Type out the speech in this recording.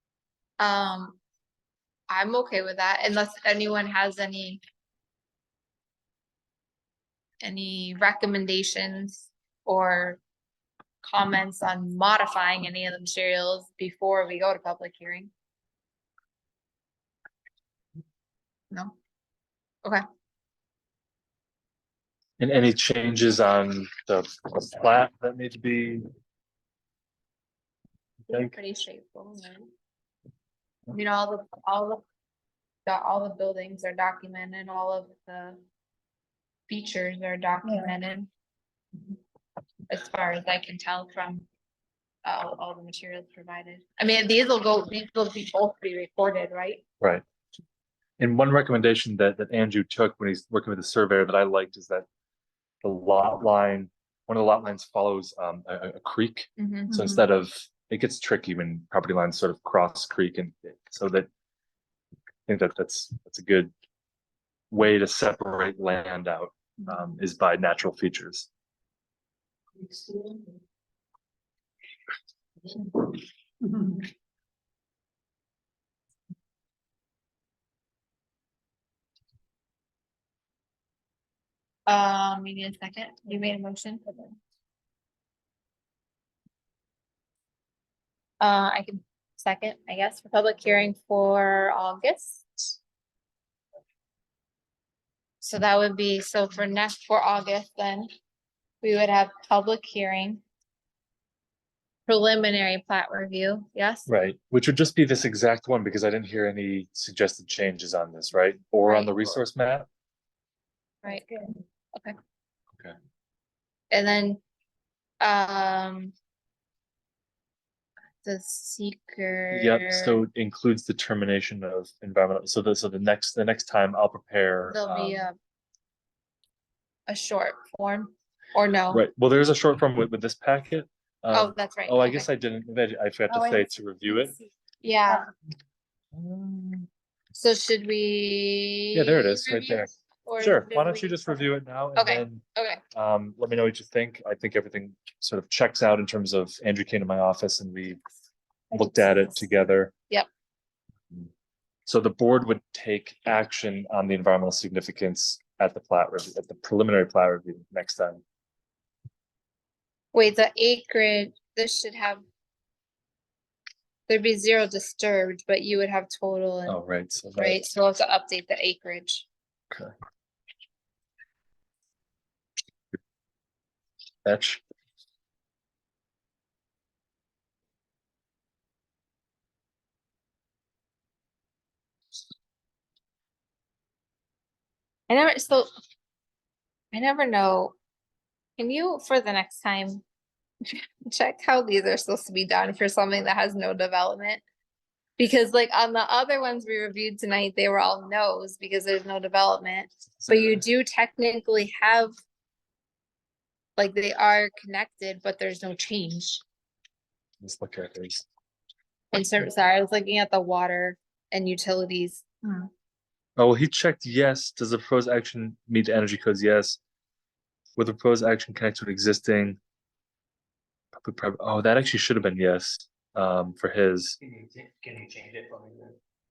Um, I'm okay with that unless anyone has any any recommendations or comments on modifying any of the materials before we go to public hearing? No? And any changes on the the plat that need to be? I think, Pretty straightforward. I mean, all the, all the, the- all the buildings are documented, all of the features are documented. As far as I can tell from all, all the materials provided. I mean, these will go, these will be both be recorded, right? Right. And one recommendation that, that Andrew took when he's working with the surveyor that I liked is that the lot line, one of the lot lines follows, um, a, a- a creek. Mm-hmm. So instead of, it gets tricky when property lines sort of cross creek and so that. I think that that's, that's a good way to separate land out, um, is by natural features. Um, you need a second, you made a motion? Uh, I can second, I guess, for public hearing for August. So that would be, so for next, for August, then, we would have public hearing. Preliminary plat review, yes? Right, which would just be this exact one because I didn't hear any suggested changes on this, right? Or on the resource map? Right. Okay. Okay. And then, um. The seeker. Yep, so it includes the termination of environmental, so the, so the next, the next time I'll prepare. There'll be um, a. A short form, or no? Right, well, there's a short form with, with this packet. Oh, Um, that's right. oh, I okay. guess I didn't, I I forgot Oh, to I say didn't to review it. Yeah, Um, so should we? Yeah, there it is, right review there. or Sure, should why don't we- you just review it now? and Okay. then, Okay, Um, let me know what you think. I think everything sort of checks out in terms of Andrew came to my office and we looked at it together. Yep. So the board would take action on the environmental significance at the plat review, at the preliminary plat review next time. wait, the acreage, this should have. There'd be zero disturbed, but you would have total and. Oh, right, so. that- Right, so we'll have to update the acreage. Okay. Fetch. I never, so. I never know. Can you, for the next time? Check how these are supposed to be done for something that has no development. Because like on the other ones we reviewed tonight, they were all no's because there's no development, but you do technically have. Like they are connected, but there's no change. Let's look at these. And so, sorry, I was looking at the water and utilities. Oh, well, he checked yes. Does the proposed action meet the energy codes? Yes. Will the proposed action connect to an existing? public pri- Oh, that actually should have been yes, um, for his. Can you, ta- can you change it from the?